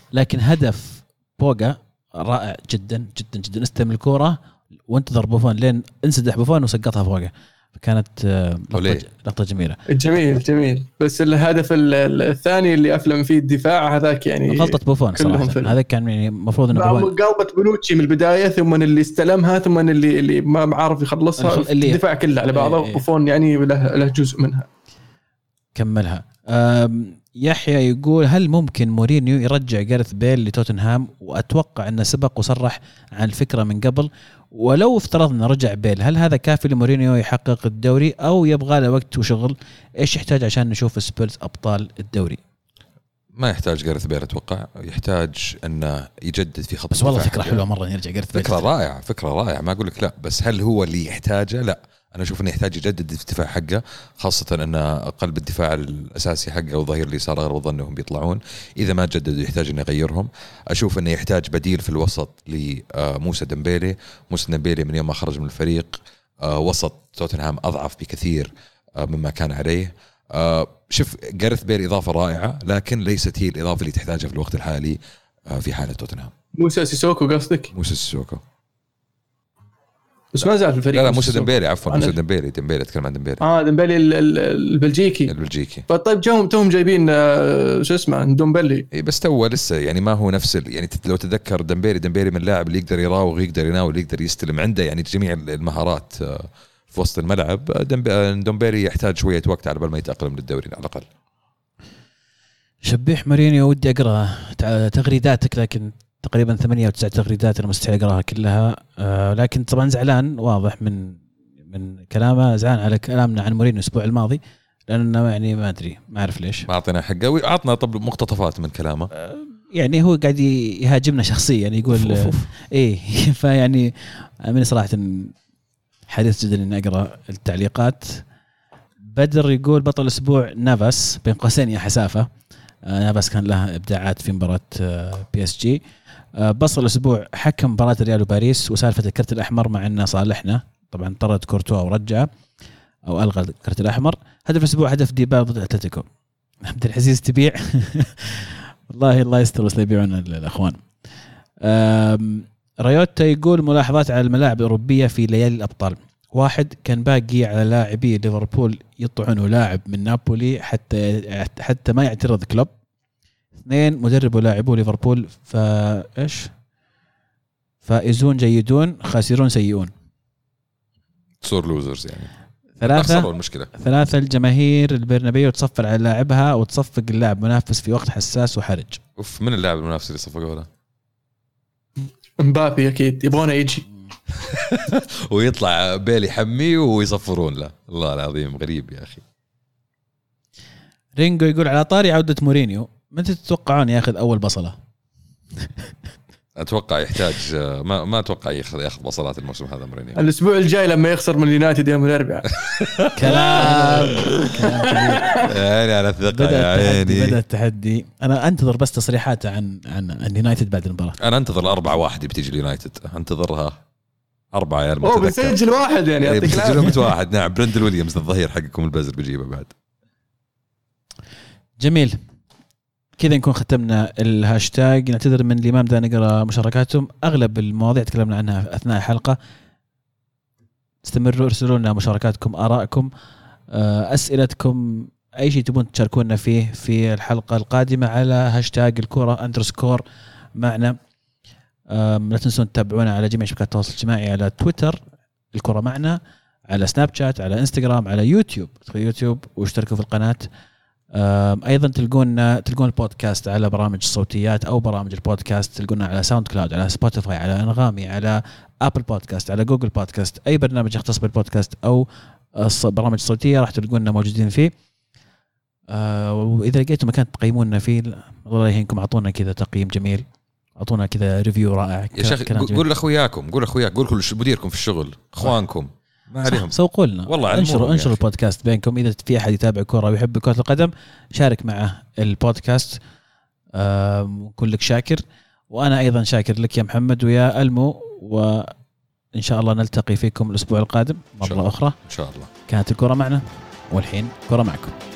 لكن هدف بوغا رائع جدا جدا جدا. استلم الكورة وانتظر بوفون لين انسدح بوفون وسقطها فوقه. فكانت آه،. لقطة لقطة جميلة. جميل جميل. بس الهدف ال- ال- الثاني اللي أفلم فيه الدفاع هذاك يعني غلطة بوفون صراحة. هذا كان يعني المفروض إنه بوفون قلبت بنوتشي من البداية ثم اللي استلمها ثم اللي اللي ما عارف يخلصها. اللي- الدفاع كله على بعضه. إيه. بوفون يعني له له جزء منها. كملها. يحيى يقول هل ممكن مورينيو يرجع جارث بيل لتوتنهام؟ وأتوقع انه سبق وصرح عن الفكرة من قبل. ولو افترضنا رجع بيل هل هذا كافي لمورينيو يحقق الدوري أو يبغى له وقت وشغل؟ إيش يحتاج عشان نشوف سبيرز أبطال الدوري؟ ما يحتاج جارث بيل أتوقع. يحتاج انه يجدد في خط بس والله فكرة. حلوة مرة يرجع جارث بيل. فكرة رائعة فكرة رائعة. ما أقول لك لا بس هل هو اللي يحتاجه؟ لا. أنا أشوف إنه يحتاج يجدد الدفاع حقه خاصة إن قلب الدفاع الأساسي حقه وظهير اليسار أغلب الظن انهم بيطلعون. إذا ما جددوا يحتاج إنه يغيرهم. أشوف إنه يحتاج بديل في الوسط لموسى ديمبيلي. موسى ديمبيلي من يوم ما خرج من الفريق آه، وسط توتنهام أضعف بكثير آه، مما كان عليه. آه، شوف جارث بيل إضافة رائعة لكن ليست هي الإضافة اللي تحتاجها في الوقت الحالي آه، في حالة توتنهام. موسى سيسوكو قصدك؟ موسى سيسوكو. بس ما زال في الفريق لا لا موسى. ديمبيلي عفوا موسى ديمبيلي ديمبيلي أتكلم عن ديمبيلي. آه ال- البلجيكي. البلجيكي. طيب جاهم توهم جايبين آه، شو اسمه دومبلي اي بس تو لسه يعني ما هو نفس يعني لو تتذكر ديمبيلي ديمبيلي من اللاعب اللي يقدر يراوغ يقدر يناول يقدر يستلم. عنده يعني جميع المهارات آه، في وسط الملعب. آه، دومبيلي يحتاج شوية وقت على بال ما يتأقلم للدوري على الأقل. شبيح مورينيو ودي أقرأ تغريداتك لكن تقريبا ثمانية أو تسع تغريدات أنا مستحيل أقراها كلها. آه لكن طبعا زعلان واضح من من كلامه. زعلان على كلامنا عن مورينيو الأسبوع الماضي لأنه يعني ما أدري ما أعرف ليش. ما أعطينا حقه واعطنا طب مقتطفات من كلامه. يعني هو قاعد يهاجمنا شخصيا يعني يقول. إيه فيعني من صراحة حريص جدا إني أقرأ التعليقات. بدر يقول بطل الأسبوع نافاس بين قوسين يا حسافة. آه، نافاس كان له إبداعات في مباراة آه، بي إس جي. آه، بطل الأسبوع حكم مباراة ريال وباريس وسالفة الكرت الأحمر مع انه صالحنا. طبعا طرد كورتوا ورجعه أو ألغى الكرت الأحمر. هدف الأسبوع هدف ديبال ضد أتلتيكو. عبد العزيز تبيع؟ والله الله يستر ولا يبيعون ال- الاخوان ريوتا يقول ملاحظات على الملاعب الأوروبية في ليالي الأبطال. واحد كان باقي على لاعبي ليفربول يطعنوا لاعب من نابولي حتى حتى ما يعترض كلوب. اثنين مدرب ولاعبو ليفربول فا إيش؟ فائزون جيدون خاسرون سيئون. تصور لوزرز يعني. ثلاثة خسروا المشكلة. ثلاثة الجماهير البرنابيو تصفر على لاعبها وتصفق اللاعب منافس في وقت حساس وحرج. أوف من اللاعب المنافس اللي صفقوا له مبابي أكيد يبغونه يجي. ويطلع بيل يحمي ويصفرون. له الله العظيم غريب يا أخي. رينجو يقول على طاري عودة مورينيو. متى تتوقعون ياخذ أول بصلة؟ أتوقع يحتاج آه، ما ما أتوقع ياخذ ياخذ بصلات الموسم هذا مورينيو. الأسبوع الجاي لما يخسر من اليونايتد يوم الأربعاء. كلام. يعني على الثقة يا التحدي بدا عيني التحدي. أنا أنتظر بس تصريحاته عن عن اليونايتد بعد المباراة. أنا أنتظر الأربعة واحد بتيجي اليونايتد. أنتظرها أربعة يا أوه المتذكر بيسجل واحد يعني إيه، يعطيك مت واحد نعم برندل ويليامز الظهير حقكم البزر بيجيبه بعد. جميل. كذا نكون ختمنا الهاشتاج. نعتذر من اللي ما بدنا نقرأ مشاركاتهم. أغلب المواضيع تكلمنا عنها أثناء الحلقة. استمروا ارسلوا لنا مشاركاتكم آرائكم آه، أسئلتكم أي شيء تبون تشاركونا فيه في الحلقة القادمة على هاشتاج الكره اندرسكور معنا. لا تنسون تتابعونا على جميع شبكات التواصل الاجتماعي على تويتر الكره معنا على سناب شات على إنستغرام على يوتيوب. ادخلوا يوتيوب واشتركوا في القناة. أيضا تلقون تلقون البودكاست على برامج الصوتيات أو برامج البودكاست تلقونا على ساوند كلاود على سبوتيفاي على إنغامي على ابل بودكاست على جوجل بودكاست أي برنامج يختص بالبودكاست أو برامج صوتية راح تلقونا موجودين فيه. آه وإذا لقيتوا مكان تقيمونا فيه الله يهينكم أعطونا كذا تقييم جميل. أعطونا كذا ريفيو رائع. يا شيخ. قول لأخوياكم قول لاخوياك قول كل مديركم في الشغل إخوانكم. ما عليهم. سوقوا لنا. والله انشروا انشروا. البودكاست بينكم. إذا في أحد يتابع كورة ويحب كرة القدم شارك معه البودكاست. كلك شاكر. وأنا أيضا شاكر لك يا محمد ويا ألمو وإن شاء الله نلتقي فيكم الأسبوع القادم. إن شاء مرة الله. أخرى. إن شاء الله. كانت الكره معنا والحين كره معكم.